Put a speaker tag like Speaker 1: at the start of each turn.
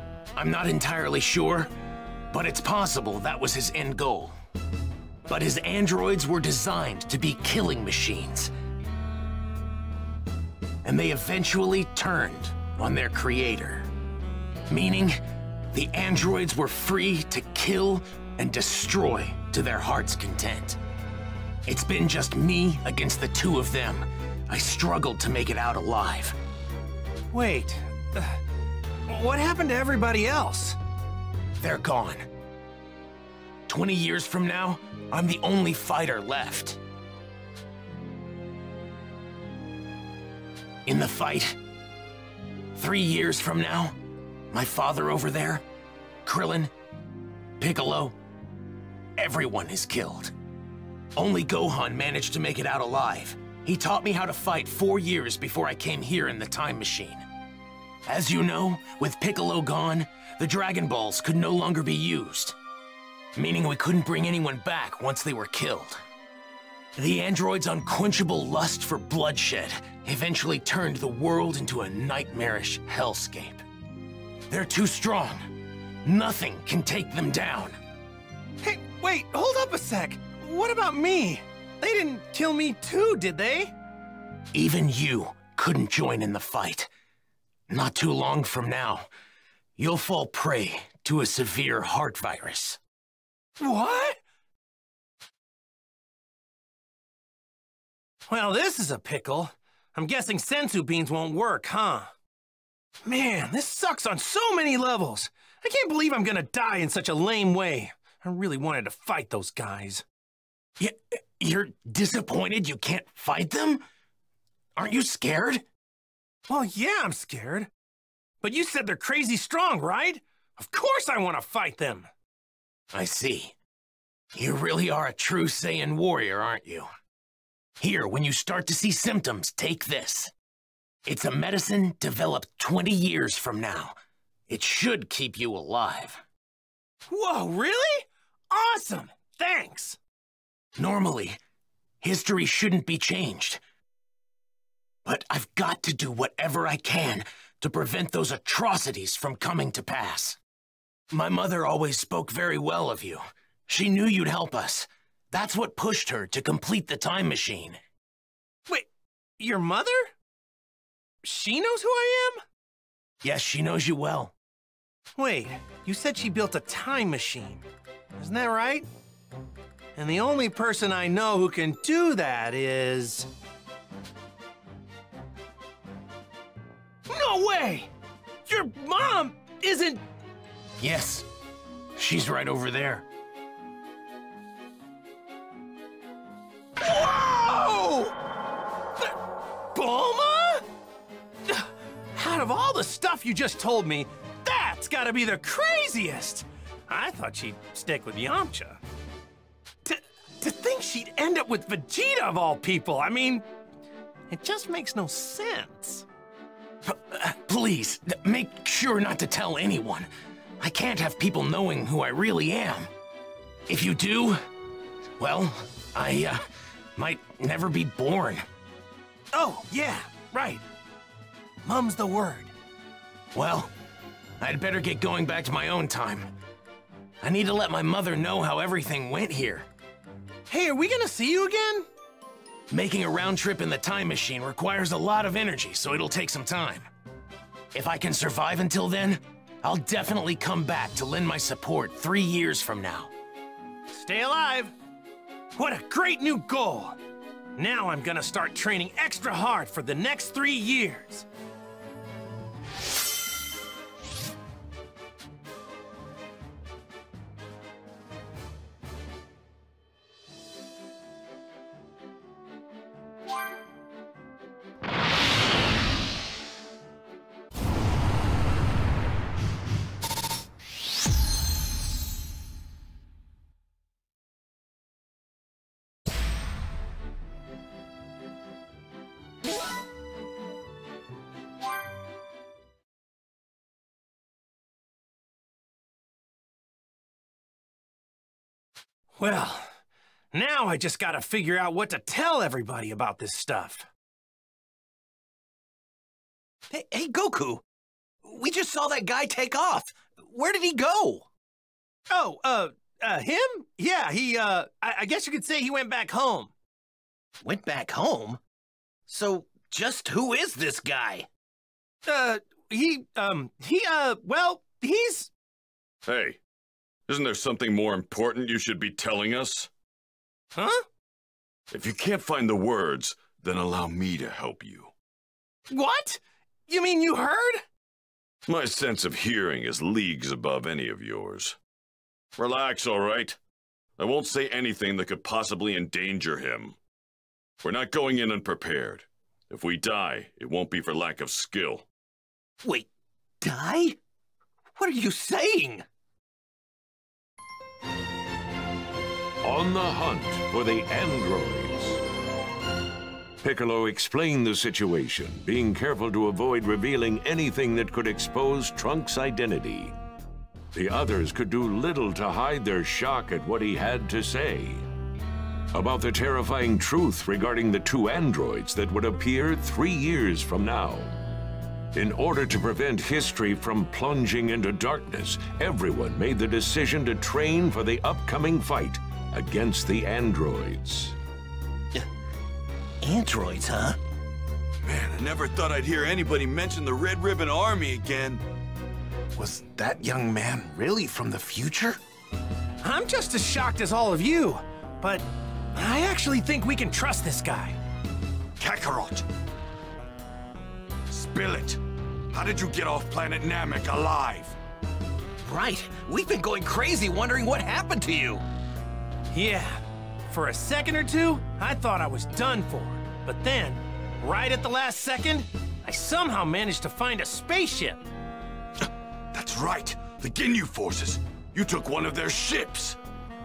Speaker 1: I'm not entirely sure, but it's possible that was his end goal. But his androids were designed to be killing machines. And they eventually turned on their creator. Meaning, the androids were free to kill and destroy to their heart's content. It's been just me against the two of them. I struggled to make it out alive.
Speaker 2: Wait, uh, what happened to everybody else?
Speaker 1: They're gone. 20 years from now, I'm the only fighter left. In the fight, three years from now, my father over there, Krillin, Piccolo, everyone is killed. Only Gohan managed to make it out alive. He taught me how to fight four years before I came here in the time machine. As you know, with Piccolo gone, the Dragon Balls could no longer be used. Meaning we couldn't bring anyone back once they were killed. The android's unquenchable lust for bloodshed eventually turned the world into a nightmarish hellscape. They're too strong. Nothing can take them down.
Speaker 2: Hey, wait, hold up a sec. What about me? They didn't kill me too, did they?
Speaker 1: Even you couldn't join in the fight. Not too long from now, you'll fall prey to a severe heart virus.
Speaker 2: What? Well, this is a pickle. I'm guessing senzu beans won't work, huh? Man, this sucks on so many levels. I can't believe I'm gonna die in such a lame way. I really wanted to fight those guys.
Speaker 1: Yeah, you're disappointed you can't fight them? Aren't you scared?
Speaker 2: Well, yeah, I'm scared. But you said they're crazy strong, right? Of course I want to fight them.
Speaker 1: I see. You really are a true Saiyan warrior, aren't you? Here, when you start to see symptoms, take this. It's a medicine developed 20 years from now. It should keep you alive.
Speaker 2: Whoa, really? Awesome! Thanks!
Speaker 1: Normally, history shouldn't be changed. But I've got to do whatever I can to prevent those atrocities from coming to pass. My mother always spoke very well of you. She knew you'd help us. That's what pushed her to complete the time machine.
Speaker 2: Wait, your mother? She knows who I am?
Speaker 1: Yes, she knows you well.
Speaker 2: Wait, you said she built a time machine. Isn't that right? And the only person I know who can do that is... No way! Your mom isn't...
Speaker 1: Yes, she's right over there.
Speaker 2: Whoa! Bulma? Out of all the stuff you just told me, that's gotta be the craziest! I thought she'd stick with Yamcha. She'd end up with Vegeta of all people, I mean, it just makes no sense.
Speaker 1: Please, make sure not to tell anyone. I can't have people knowing who I really am. If you do, well, I, uh, might never be born.
Speaker 2: Oh, yeah, right. Mum's the word.
Speaker 1: Well, I'd better get going back to my own time. I need to let my mother know how everything went here.
Speaker 2: Hey, are we gonna see you again?
Speaker 1: Making a round trip in the time machine requires a lot of energy, so it'll take some time. If I can survive until then, I'll definitely come back to lend my support three years from now.
Speaker 2: Stay alive. What a great new goal! Now I'm gonna start training extra hard for the next three years. Well, now I just gotta figure out what to tell everybody about this stuff.
Speaker 3: Hey, hey, Goku! We just saw that guy take off. Where did he go?
Speaker 2: Oh, uh, uh, him? Yeah, he, uh, I, I guess you could say he went back home.
Speaker 3: Went back home? So, just who is this guy?
Speaker 2: Uh, he, um, he, uh, well, he's.
Speaker 4: Hey, isn't there something more important you should be telling us?
Speaker 2: Huh?
Speaker 4: If you can't find the words, then allow me to help you.
Speaker 2: What? You mean you heard?
Speaker 4: My sense of hearing is leagues above any of yours. Relax, all right? I won't say anything that could possibly endanger him. We're not going in unprepared. If we die, it won't be for lack of skill.
Speaker 3: Wait, die? What are you saying?
Speaker 5: On the hunt for the androids. Piccolo explained the situation, being careful to avoid revealing anything that could expose Trunks' identity. The others could do little to hide their shock at what he had to say. About the terrifying truth regarding the two androids that would appear three years from now. In order to prevent history from plunging into darkness, everyone made the decision to train for the upcoming fight against the androids.
Speaker 3: Androids, huh?
Speaker 6: Man, I never thought I'd hear anybody mention the Red Ribbon Army again.
Speaker 7: Was that young man really from the future?
Speaker 2: I'm just as shocked as all of you, but I actually think we can trust this guy.
Speaker 6: Kakarot! Spill it! How did you get off planet Namek alive?
Speaker 3: Right. We've been going crazy wondering what happened to you.
Speaker 2: Yeah, for a second or two, I thought I was done for. But then, right at the last second, I somehow managed to find a spaceship.
Speaker 6: That's right, the Ginyu forces. You took one of their ships.